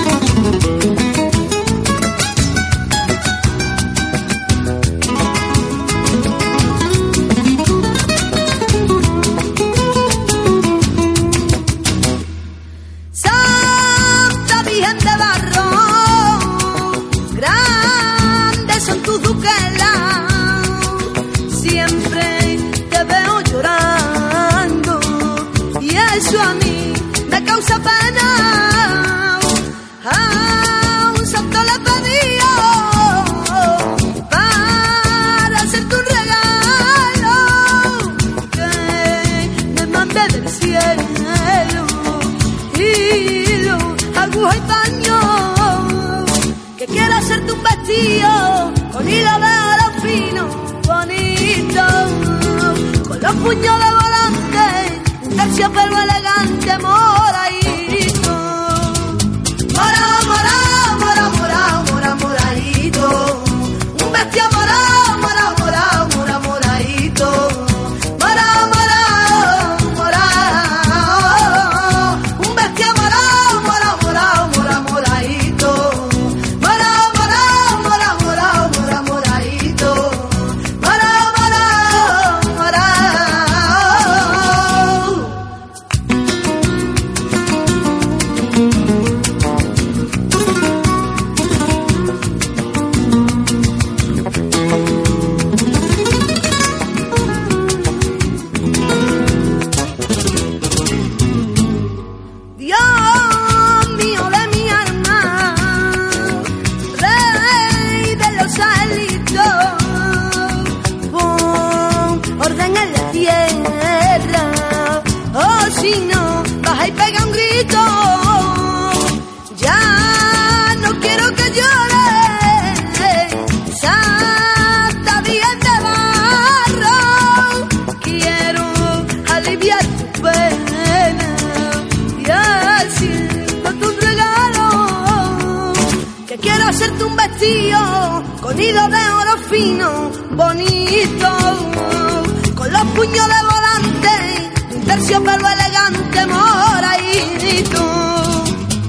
Santa Virgen de Barro, grandes son tus duquelas. Siempre te veo llorando y eso a mí me causa pena. A un santo le pedí para hacer tu regalo que me mande del cielo hilo, aguja y paño que quiero hacerte un vestido con hilo de oro fino bonito con los puños de volante un terciopelo elegante moradito morado, morado, morado, morado, morado, moradito un vestido morado, morado, morado, morado, moradito morado, morado, morado un vestido morado, morado, morado, morado, moradito morado, morado, morado, morado, morado, moradito morado, morado, morado Dios mío de mi alma, rey de los alitos, pon orden en la tierra, o si no, baja y pega un grito, ya no quiero que llores, Santa Virgen de barro, quiero aliviar tu pena y haciendo tu regalo que quiero hacerte un vestido con hilo de oro fino bonito con los puños de volante un terciopelo elegante moradito